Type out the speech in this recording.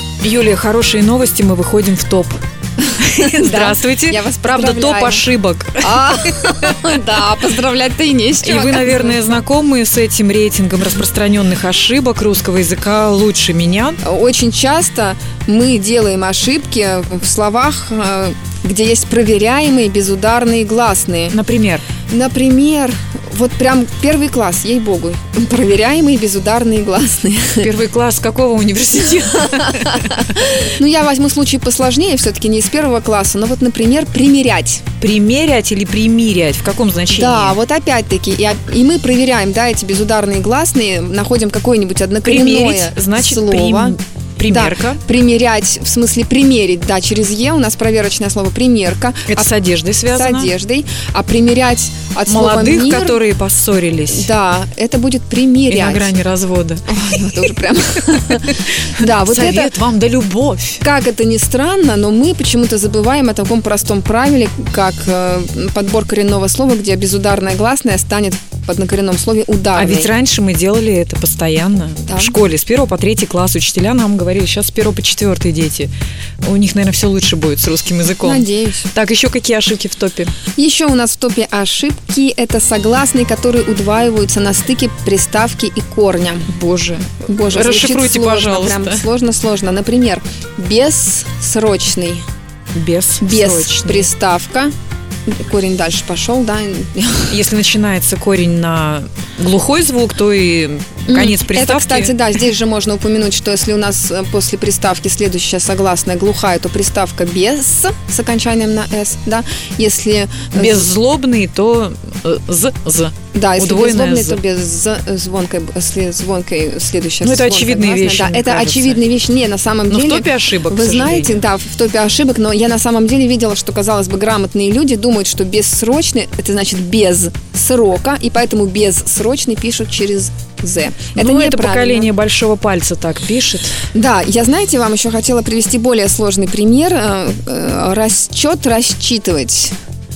Юлия, хорошие новости, мы выходим в топ. Здравствуйте. я вас Правда, топ поздравляю. ошибок. А, Да, поздравлять-то и не с И чем. вы, наверное, знакомы с этим рейтингом распространенных ошибок русского языка лучше меня. Очень часто мы делаем ошибки в словах, э, где есть проверяемые безударные гласные. Например, Например, вот прям первый класс, ей-богу, проверяемые безударные гласные. первый класс какого университета? Ну, я возьму случай посложнее, все-таки не из первого класса, но вот, например, примерять. Примерять или примирять? В каком значении? Да, вот опять-таки, и, оп- и мы проверяем, да, эти безударные гласные, находим какое-нибудь однокоренное Примерить значит слово. прим- примерка. Да, примерять, в смысле примерить, да, через «е» у нас проверочное слово «примерка». Это а с одеждой с связано. одеждой. А примерять от Молодых, слова «мир», которые поссорились. Да, это будет И на примерять. грани развода. Ой, ну это уже прям... Да, А вот это... Совет вам да любовь. Как это ни странно, но мы почему-то забываем о таком простом правиле, как э, подбор коренного слова, где безударная гласная станет в однокоренном слове А ударной. ведь раньше мы делали это постоянно. Да. В школе с 1 по 3 класс учителя нам говорили, сейчас с 1 по 4 дети. У них, наверное, все лучше будет с русским языком. Надеюсь. Так, еще какие ошибки в топе? Еще у нас в топе ошибки – это согласные, которые удваиваются на стыке приставки и корня. Боже. Боже, звучит Расшифруйте, сложно, пожалуйста. Прям сложно-сложно. Например, бессрочный. Без. Без срочный. приставка. Корень дальше пошел, да? Если начинается корень на глухой звук, то и конец приставки. Это, кстати, да, здесь же можно упомянуть, что если у нас э, после приставки следующая согласная глухая, то приставка без с окончанием на с, да? Если э, Беззлобный, то э, з з. Да, если Удвоенное беззлобный, «з». то без «з» звонкой, если звонкой следующая Ну, это звонкая очевидные гласная. вещи, Да, мне это кажется. очевидные вещи. Не, на самом Но в деле... топе ошибок, к Вы знаете, сожалению. да, в топе ошибок, но я на самом деле видела, что, казалось бы, грамотные люди думают, что бессрочный – это значит без срока, и поэтому бессрочный пишут через «з». Это Ну, неправильно. это поколение большого пальца так пишет. Да, я, знаете, вам еще хотела привести более сложный пример. Э, э, Расчет рассчитывать.